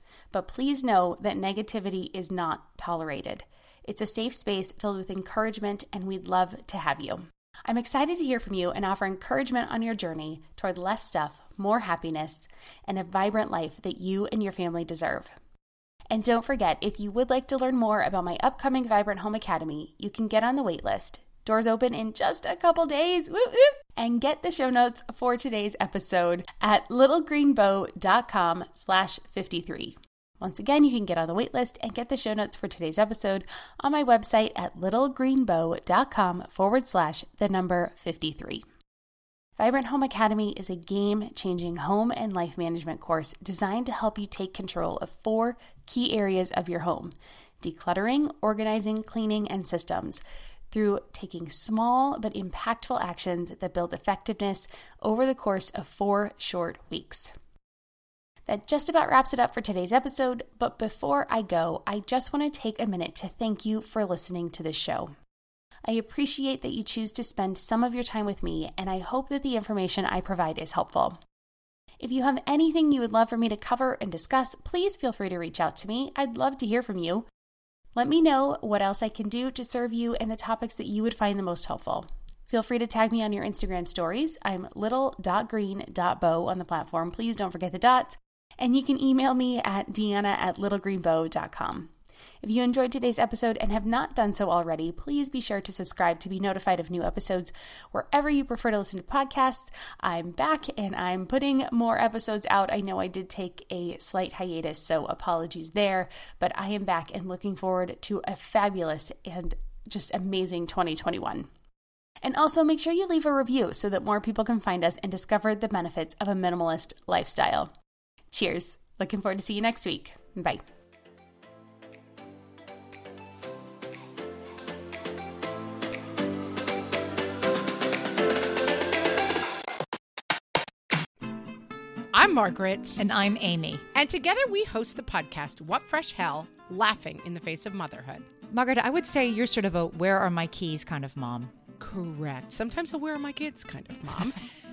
But please know that negativity is not tolerated. It's a safe space filled with encouragement, and we'd love to have you. I'm excited to hear from you and offer encouragement on your journey toward less stuff, more happiness, and a vibrant life that you and your family deserve. And don't forget, if you would like to learn more about my upcoming Vibrant Home Academy, you can get on the waitlist Doors open in just a couple days. Woo, woo. And get the show notes for today's episode at littlegreenbow.com slash 53. Once again, you can get on the waitlist and get the show notes for today's episode on my website at littlegreenbow.com forward slash the number 53. Vibrant Home Academy is a game changing home and life management course designed to help you take control of four key areas of your home decluttering, organizing, cleaning, and systems through taking small but impactful actions that build effectiveness over the course of four short weeks. That just about wraps it up for today's episode, but before I go, I just want to take a minute to thank you for listening to this show. I appreciate that you choose to spend some of your time with me, and I hope that the information I provide is helpful. If you have anything you would love for me to cover and discuss, please feel free to reach out to me. I'd love to hear from you. Let me know what else I can do to serve you and the topics that you would find the most helpful. Feel free to tag me on your Instagram stories. I'm little.green.bow on the platform. Please don't forget the dots. And you can email me at deanna at littlegreenbow.com. If you enjoyed today's episode and have not done so already, please be sure to subscribe to be notified of new episodes wherever you prefer to listen to podcasts. I'm back and I'm putting more episodes out. I know I did take a slight hiatus, so apologies there, but I am back and looking forward to a fabulous and just amazing 2021. And also make sure you leave a review so that more people can find us and discover the benefits of a minimalist lifestyle. Cheers. Looking forward to see you next week. Bye. Margaret. And I'm Amy. And together we host the podcast, What Fresh Hell Laughing in the Face of Motherhood. Margaret, I would say you're sort of a where are my keys kind of mom. Correct. Sometimes a where are my kids kind of mom.